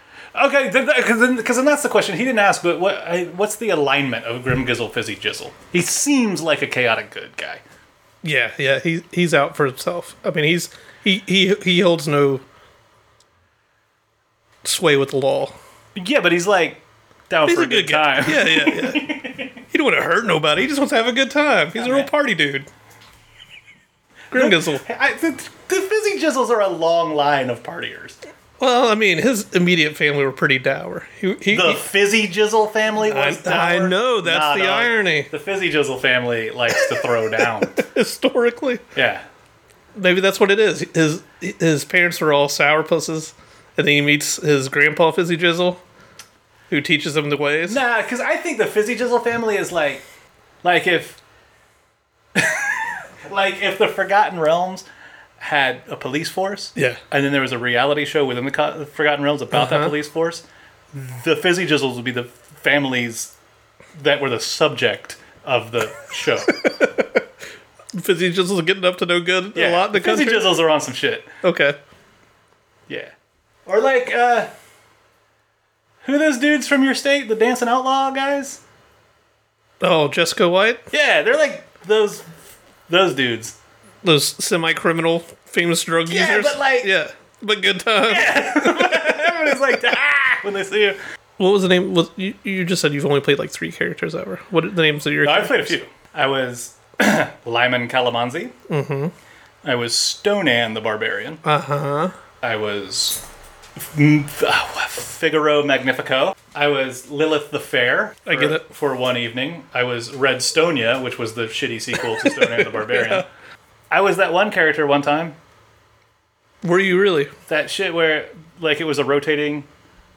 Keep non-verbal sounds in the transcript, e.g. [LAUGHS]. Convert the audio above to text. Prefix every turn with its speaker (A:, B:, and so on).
A: Okay, because then, 'cause then that's the question. He didn't ask, but what I, what's the alignment of Grim Gizzle Fizzy Jizzle? He seems like a chaotic good guy.
B: Yeah, yeah, he he's out for himself. I mean, he's he he he holds no sway with the law.
A: Yeah, but he's like down
B: He's
A: for
B: a good, guy.
A: time.
B: Yeah,
A: [LAUGHS]
B: yeah, yeah. he don't want to hurt nobody. He just wants to have a good time. He's a real
A: man.
B: party dude. Grimgizzle.
A: I, the, the Fizzy Jizzles are a long line of partiers.
B: Well, I mean, his immediate family were pretty dour. He, he,
A: The
B: he-
A: Fizzy Jizzle family was
B: I- I
A: dour?
B: know, that's
A: Nah,
B: the
A: dog.
B: irony. [LAUGHS]
A: The Fizzy Jizzle family likes to throw down.
B: historically,
A: Yeah.
B: maybe that's what it is. His his parents were all sourpusses, and then he meets his grandpa Fizzy Jizzle, who teaches him the ways.
A: Nah, because I think the Fizzy Jizzle family is like, like if, [LAUGHS] like if the Forgotten Realms had a police force,
B: Yeah.
A: and then there was a reality show within the co- the Forgotten Realms about that
B: Uh-huh.
A: police force, the Fizzy Jizzles would be the families that were the subject of the show.
B: Fizzy Jizzle's getting up to no good a
A: Yeah,
B: lot in the country.
A: Fizzy Jizzles are on some shit.
B: Okay.
A: Yeah, or like, uh, who are those dudes from your state, the Dancing Outlaw guys?
B: Oh, Jessica White,
A: Yeah, they're like those those dudes.
B: those semi-criminal famous drug
A: Yeah,
B: users.
A: but like-
B: yeah, but good time.
A: [LAUGHS] Everybody's like, ah, when they see you.
B: What was the name? Was you, you just said you've only played like three characters ever? What are the names of your?
A: I
B: characters?
A: played a few. I was [COUGHS] Lyman Calamanzi. Mm-hmm. I was Stone Ann the Barbarian. Uh huh. I was
B: Mm,
A: F-
B: ah,
A: uh, Figaro Magnifico. I was Lilith the Fair.
B: I get
A: for-
B: it.
A: For one evening. I was Red Stonia, which was the shitty sequel to Stone
B: [LAUGHS]
A: Ann the Barbarian. I was that one character one time.
B: Were you really?
A: That shit where, like, it was a rotating